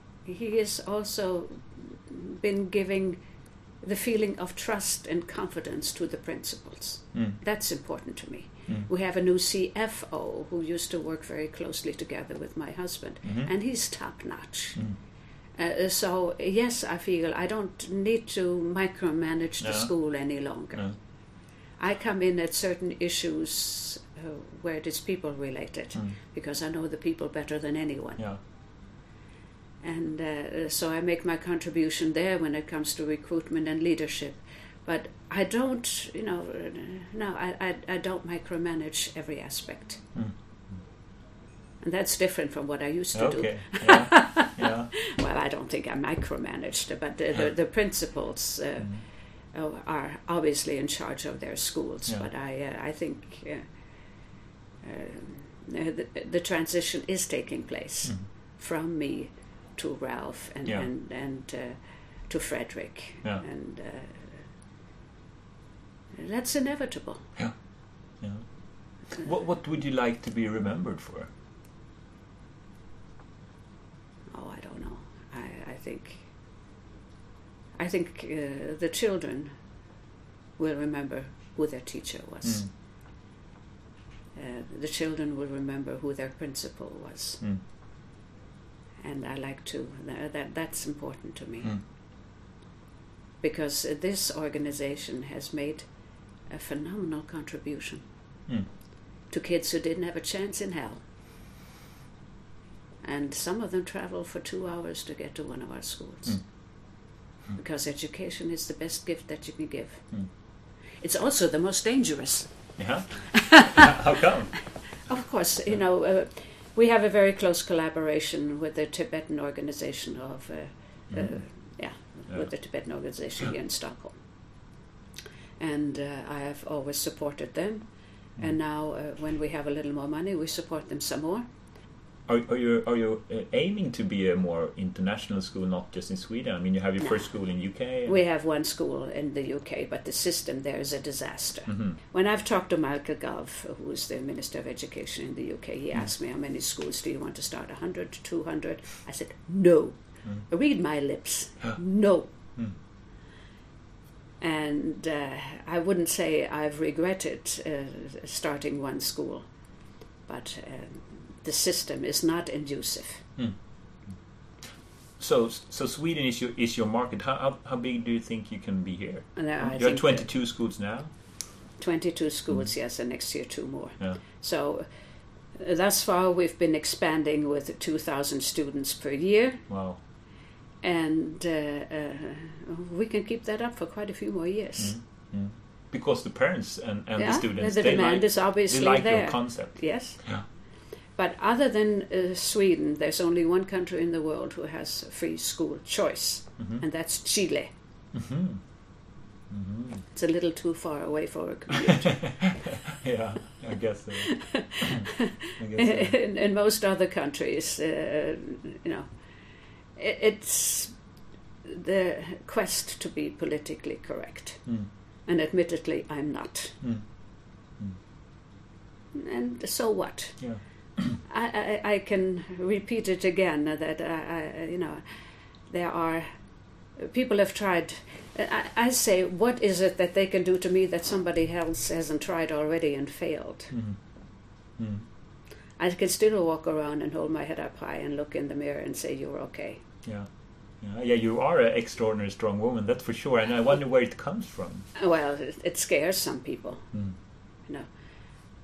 He has also been giving the feeling of trust and confidence to the principals. Mm. That's important to me. Mm. We have a new CFO who used to work very closely together with my husband, Mhm. and he's top notch. Mm. Uh, so yes, I feel I don't need to micromanage the No. school any longer. No. I come in at certain issues uh, where it is people related Mm. because I know the people better than anyone, Yeah. and uh, so I make my contribution there when it comes to recruitment and leadership. But I don't, you know, uh, no, I, I, I don't micromanage every aspect. Mm. And that's different from what I used to do. Okay. Mm-hmm. Yeah. Mm-hmm. yeah. Well, I don't think I micromanaged, but the, the, the principals uh, uh, are obviously in charge of their schools. Yeah. But I, uh, I think uh, um, uh, the, the transition is taking place from me to Ralph and Mm. Yeah. and, and uh, to Frederick, Yeah. and uh, that's inevitable. Yeah. What What would you like to be remembered for? Oh, I don't know. I, I think. I think uh, the children will remember who their teacher was. Mm. Uh, the children will remember who their principal was, Mm. and I like to. That, that that's important to me Mm. because uh, this organization has made a phenomenal contribution Mm. to kids who didn't have a chance in hell. And some of them travel for two hours to get to one of our schools. Mm. Because education is the best gift that you can give. Mm. It's also the most dangerous. Yeah. How come? Of course, you know, uh, we have a very close collaboration with the Tibetan organization of, uh, uh, yeah, Yeah. with the Tibetan organization here in Stockholm. And uh, I have always supported them. And now, uh, when we have a little more money, we support them some more. Are, are you are you uh, aiming to be a more international school, not just in Sweden? I mean, you have your first school in UK. and- We have one school in the UK, but the system there is a disaster. Mm-hmm. When I've talked to Malka Gov, who is the Minister of Education in the UK, he asked me, How many schools do you want to start? 100, 200? I said, No. Read my lips. No. and uh, I wouldn't say I've regretted uh, starting one school, but uh, the system is not inducive. So, so Sweden is your is your market. How how, how big do you think you can be here? And I you have think twenty two schools now. that 22 schools, yes, and next year two more. Mm. Yeah. So uh, thus far we've been expanding with 2,000 students per year, Wow. and uh, uh, we can keep that up for quite a few more years. Mm-hmm. Because the parents and, Mm. and Yeah, the students the they demand like, is obviously they like there. your concept. Yes. Yeah. But other than uh, Sweden, there's only one country in the world who has free school choice, Mm-hmm. and that's Chile. Mm-hmm. It's a little too far away for a commute. yeah, I guess so. I guess so. in, in most other countries, uh, you know, it, it's the quest to be politically correct. Mm. And admittedly, I'm not. Mm. And so what? Yeah. I, I, I can repeat it again uh, that I, I, you know there are people have tried. uh, I, I say, what is it that they can do to me that somebody else hasn't tried already and failed? Mhm. Mm. I can still walk around and hold my head up high and look in the mirror and say, "You're okay." Yeah. Yeah, yeah, you are an extraordinary strong woman, that's for sure. And I wonder where it comes from. Well, it, it scares some people. Mm. You know,